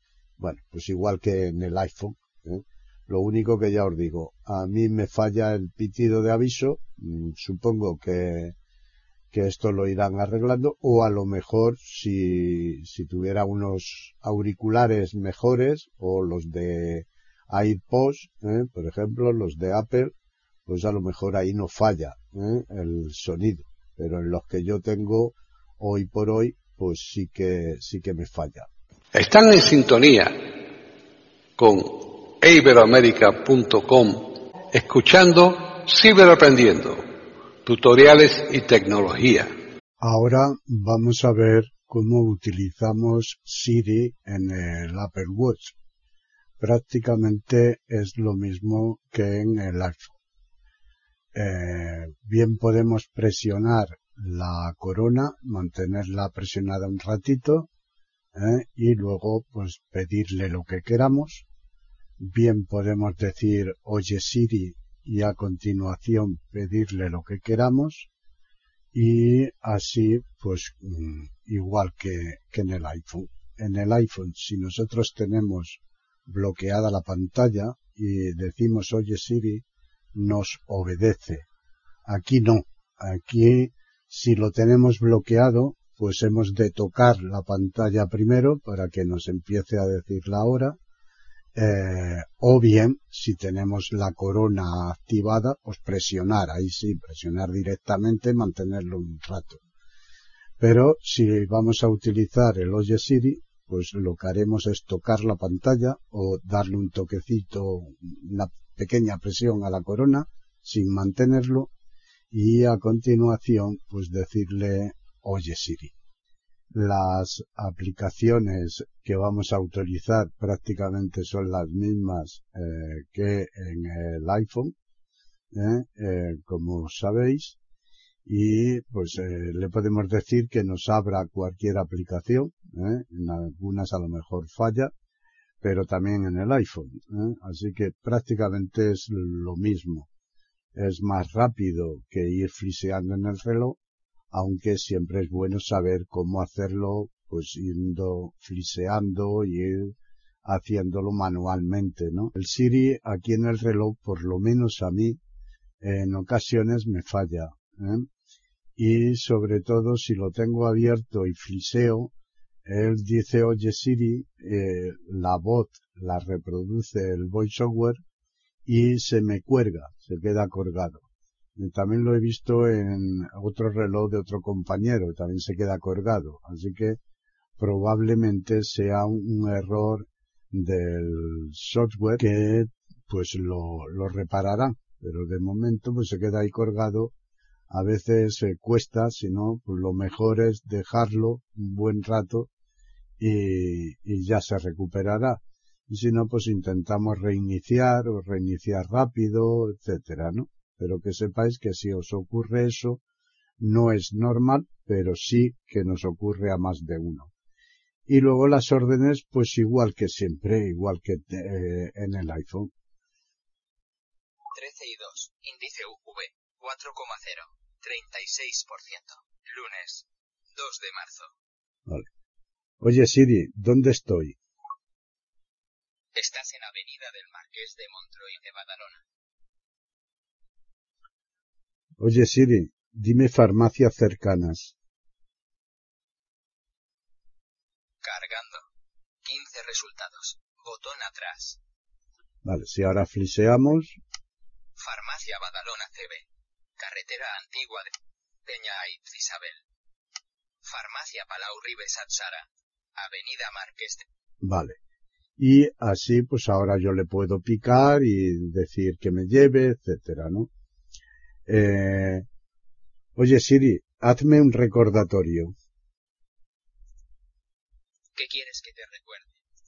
bueno, pues igual que en el iPhone, ¿eh? Lo único que ya os digo, a mí me falla el pitido de aviso, mm, supongo que, que esto lo irán arreglando, o a lo mejor si, si tuviera unos auriculares mejores, o los de iPods, ¿eh? por ejemplo, los de Apple, pues a lo mejor ahí no falla ¿eh? el sonido, pero en los que yo tengo hoy por hoy, pues sí que sí que me falla. Están en sintonía con iberoamerica.com escuchando Ciberaprendiendo, tutoriales y tecnología. Ahora vamos a ver cómo utilizamos Siri en el Apple Watch. Prácticamente es lo mismo que en el iPhone. Eh, bien podemos presionar la corona, mantenerla presionada un ratito ¿eh? y luego pues pedirle lo que queramos. Bien podemos decir oye Siri y a continuación pedirle lo que queramos y así pues mm, igual que, que en el iPhone. En el iPhone si nosotros tenemos bloqueada la pantalla y decimos oye Siri nos obedece. Aquí no. Aquí si lo tenemos bloqueado pues hemos de tocar la pantalla primero para que nos empiece a decir la hora. Eh, o bien, si tenemos la corona activada, pues presionar, ahí sí, presionar directamente, mantenerlo un rato. Pero si vamos a utilizar el Oye Siri, pues lo que haremos es tocar la pantalla o darle un toquecito, una pequeña presión a la corona sin mantenerlo y a continuación pues decirle Oye Siri. Las aplicaciones que vamos a utilizar prácticamente son las mismas eh, que en el iPhone, ¿eh? Eh, como sabéis, y pues le podemos decir que nos abra cualquier aplicación, en algunas a lo mejor falla, pero también en el iPhone, así que prácticamente es lo mismo. Es más rápido que ir friseando en el reloj, aunque siempre es bueno saber cómo hacerlo, pues yendo friseando y ir haciéndolo manualmente, ¿no? El Siri aquí en el reloj, por lo menos a mí, en ocasiones me falla, ¿eh? y sobre todo si lo tengo abierto y friseo, él dice oye Siri, eh, la voz la reproduce el voiceover y se me cuelga, se queda colgado. También lo he visto en otro reloj de otro compañero, también se queda colgado. Así que probablemente sea un, error del software que pues lo, lo reparará. pero de momento pues se queda ahí colgado. A veces se cuesta, si no, pues lo mejor es dejarlo un buen rato y, y ya se recuperará. Y si no, pues intentamos reiniciar o reiniciar rápido, etcétera, ¿no? Pero que sepáis que si os ocurre eso, no es normal, pero sí que nos ocurre a más de uno. Y luego las órdenes, pues igual que siempre, igual que eh, en el iPhone. 13 y 2. Índice UV. 4,0. 36%. Lunes. 2 de marzo. Vale. Oye Siri, ¿dónde estoy? Estás en Avenida del Marqués de Montreuil de Badalona. Oye Siri, dime farmacias cercanas. Cargando. 15 resultados. Botón atrás. Vale, si ahora fliseamos, Farmacia Badalona CB. Carretera antigua de Peña Isabel. Farmacia Palau Ribes Atsara. Avenida Marqués de... vale. Y así, pues ahora yo le puedo picar y decir que me lleve, etcétera, ¿no? Eh, oye Siri, hazme un recordatorio. ¿Qué quieres que te recuerde?